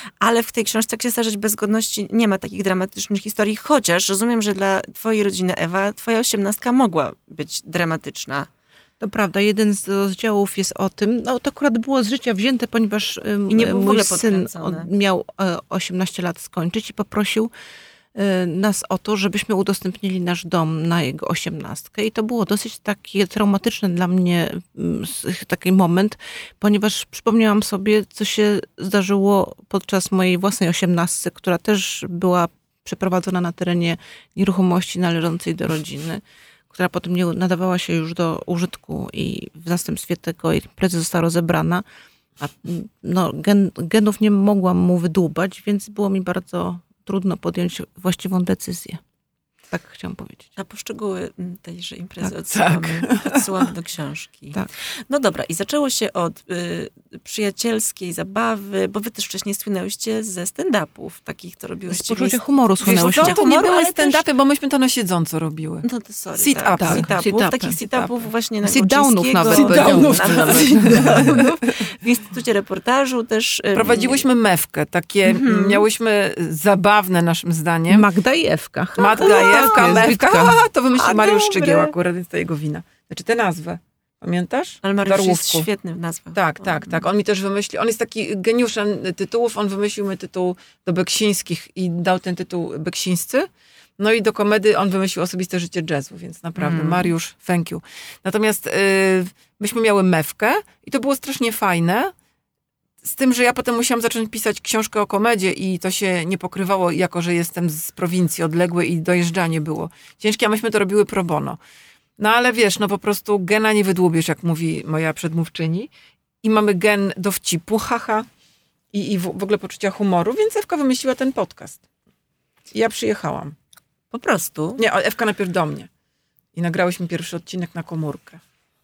Ale w tej książce Jak się starzeć bez godności nie ma takich dramatycznych historii, chociaż rozumiem, że dla twojej rodziny Ewa, twoja osiemnastka mogła być dramatyczna. To prawda, jeden z rozdziałów jest o tym, no to akurat było z życia wzięte, ponieważ em, I nie było w mój ogóle syn podkręcone. od- miał e, 18 lat skończyć i poprosił e, nas o to, żebyśmy udostępnili nasz dom na jego osiemnastkę. I to było dosyć taki traumatyczny dla mnie mm, s- taki moment, ponieważ przypomniałam sobie, co się zdarzyło podczas mojej własnej osiemnastce, która też była przeprowadzona na terenie nieruchomości należącej do rodziny, która potem nie nadawała się już do użytku i w następstwie tego jej plecy została rozebrana. A mm, no, gen, genów nie mogłam mu wydłubać, więc było mi bardzo trudno podjąć właściwą decyzję. Tak chciałam powiedzieć. A poszczegóły mm, tejże imprezy Tak. odsyłamy, odsyłam do książki. Tak. No dobra, i zaczęło się od y, przyjacielskiej zabawy, bo wy też wcześniej słynęłyście ze stand-upów, takich, co Z robiłyście. poczucia miejsc- humoru słynęło się. co? to nie humoru, były ale też- stand-upy, bo myśmy to na siedząco robiły. No to sorry. Sit-upy. tak, Tak, sit-upy. sit-upy. Takich sit-upów właśnie na Kołczyńskiego. Sit-downów nawet Sit-downów Sit-downów nawet. Sit-downów. W Instytucie Reportażu też... y, Prowadziłyśmy mewkę, takie Mhm. miałyśmy zabawne naszym zdaniem. Magda i Ewka. Ha, Matka, ha, Jewka, jest mewka, Witka. ha, to wymyślił No, tak. A, Mariusz dobre. Szczygieł akurat, więc to jego wina. Znaczy tę nazwę, pamiętasz? Ale Mariusz jest No, Darłówku. świetny w nazwach. Tak, tak, tak. On mi też wymyślił. On jest taki geniuszem tytułów. On wymyślił mi tytuł do Beksińskich i dał ten tytuł Beksińscy. No i do komedy on wymyślił osobiste życie jazzu, więc naprawdę Mm. Mariusz, thank you. Natomiast y, myśmy miały mewkę i to było strasznie fajne. Z tym, że ja potem musiałam zacząć pisać książkę o komedzie i to się nie pokrywało, jako że jestem z prowincji odległej i dojeżdżanie było ciężkie, a myśmy to robiły pro bono. No ale wiesz, no po prostu gena nie wydłubiesz, jak mówi moja przedmówczyni. I mamy gen dowcipu, haha, i, i w, w ogóle poczucia humoru, więc Ewka wymyśliła ten podcast. I ja przyjechałam. Po prostu. Nie, ale Ewka najpierw do mnie. I nagrałyśmy pierwszy odcinek na komórkę.